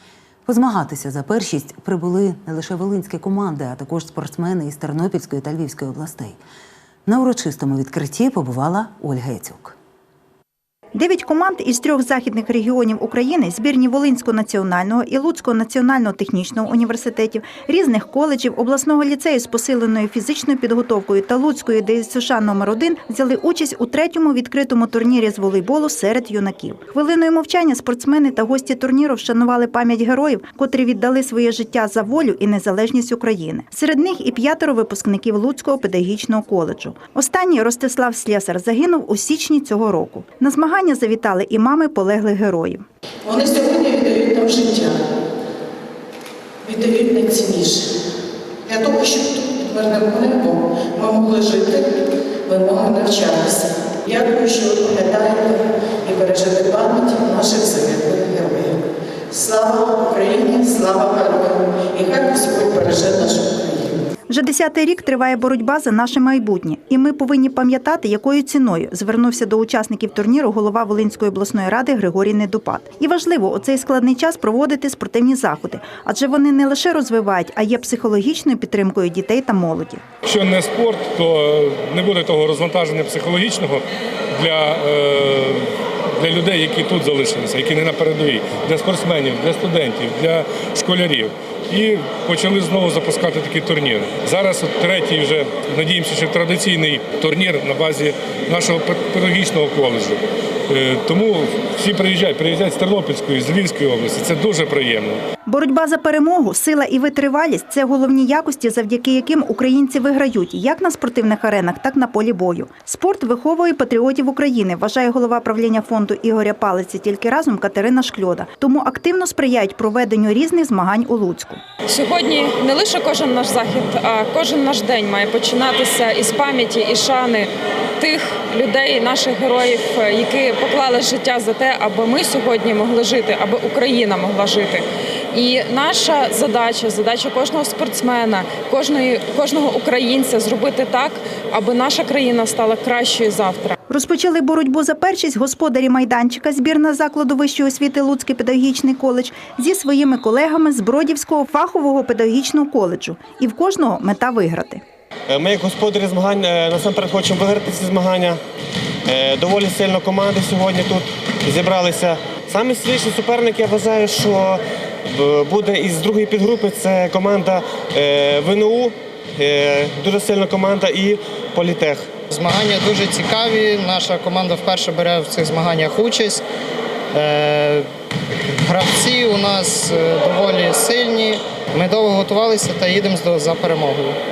Позмагатися за першість прибули не лише волинські команди, а також спортсмени із Тернопільської та Львівської областей. На урочистому відкритті побувала Ольга Яцюк. Дев'ять команд із трьох західних регіонів України, збірні Волинського національного і Луцького національного технічного університетів, різних коледжів, обласного ліцею з посиленою фізичною підготовкою та Луцької ДСШ номер 1 взяли участь у третьому відкритому турнірі з волейболу серед юнаків. Хвилиною мовчання спортсмени та гості турніру вшанували пам'ять героїв, котрі віддали своє життя за волю і незалежність України. Серед них і п'ятеро випускників Луцького педагогічного коледжу. Останній Ростислав Слєсар загинув у січні цього року. На змагання завітали і мами полеглих героїв. Вони сьогодні віддають нам життя, віддають найцінніше. Для того, щоб тут мирним небом ми могли жити, ми могли навчатися. Дякую, що ви пам'ятаєте і бережете пам'ять наших загиблих героїв. Слава Україні, слава героям! І хай Господь береже нашу. Вже десятий рік триває боротьба за наше майбутнє, і ми повинні пам'ятати, якою ціною звернувся до учасників турніру голова Волинської обласної ради Григорій Недопад. І важливо у цей складний час проводити спортивні заходи, адже вони не лише розвивають, а є психологічною підтримкою дітей та молоді. Якщо не спорт, то не буде того розвантаження психологічного для, е, для людей, які тут залишилися, які не на передовій, для спортсменів, для студентів, для школярів. І почали знову запускати такі турніри. Зараз от третій вже надіємося, що традиційний турнір на базі нашого педагогічного коледжу. Е, Тому всі приїжджають, приїжджають з Тернопільської, з Львівської області. Це дуже приємно. Боротьба за перемогу, сила і витривалість це головні якості, завдяки яким українці виграють як на спортивних аренах, так і на полі бою. Спорт виховує патріотів України, вважає голова правління фонду Ігоря Палиці тільки разом Катерина Шкльода. Тому активно сприяють проведенню різних змагань у Луцьку. Сьогодні не лише кожен наш захід, а кожен наш день має починатися із пам'яті і шани тих людей, наших героїв, які поклали життя за те, аби ми сьогодні могли жити, аби Україна могла жити. І наша задача, задача кожного спортсмена, кожної, кожного українця зробити так, аби наша країна стала кращою завтра. Розпочали боротьбу за першість господарі майданчика збірна закладу вищої освіти Луцький педагогічний коледж зі своїми колегами з Бродівського фахового педагогічного коледжу. І в кожного мета виграти. Е, Ми, як господарі змагань, е, насамперед хочемо виграти ці змагання. Е, Доволі сильно команди сьогодні тут зібралися. Самі сильніші суперники, я вважаю, що буде із другої підгрупи це команда е, ВНУ, е, дуже сильна команда і Політех. Змагання дуже цікаві. Наша команда вперше бере в цих змаганнях участь. Е, Гравці у нас е, доволі сильні. Ми довго готувалися та їдемо за перемогою.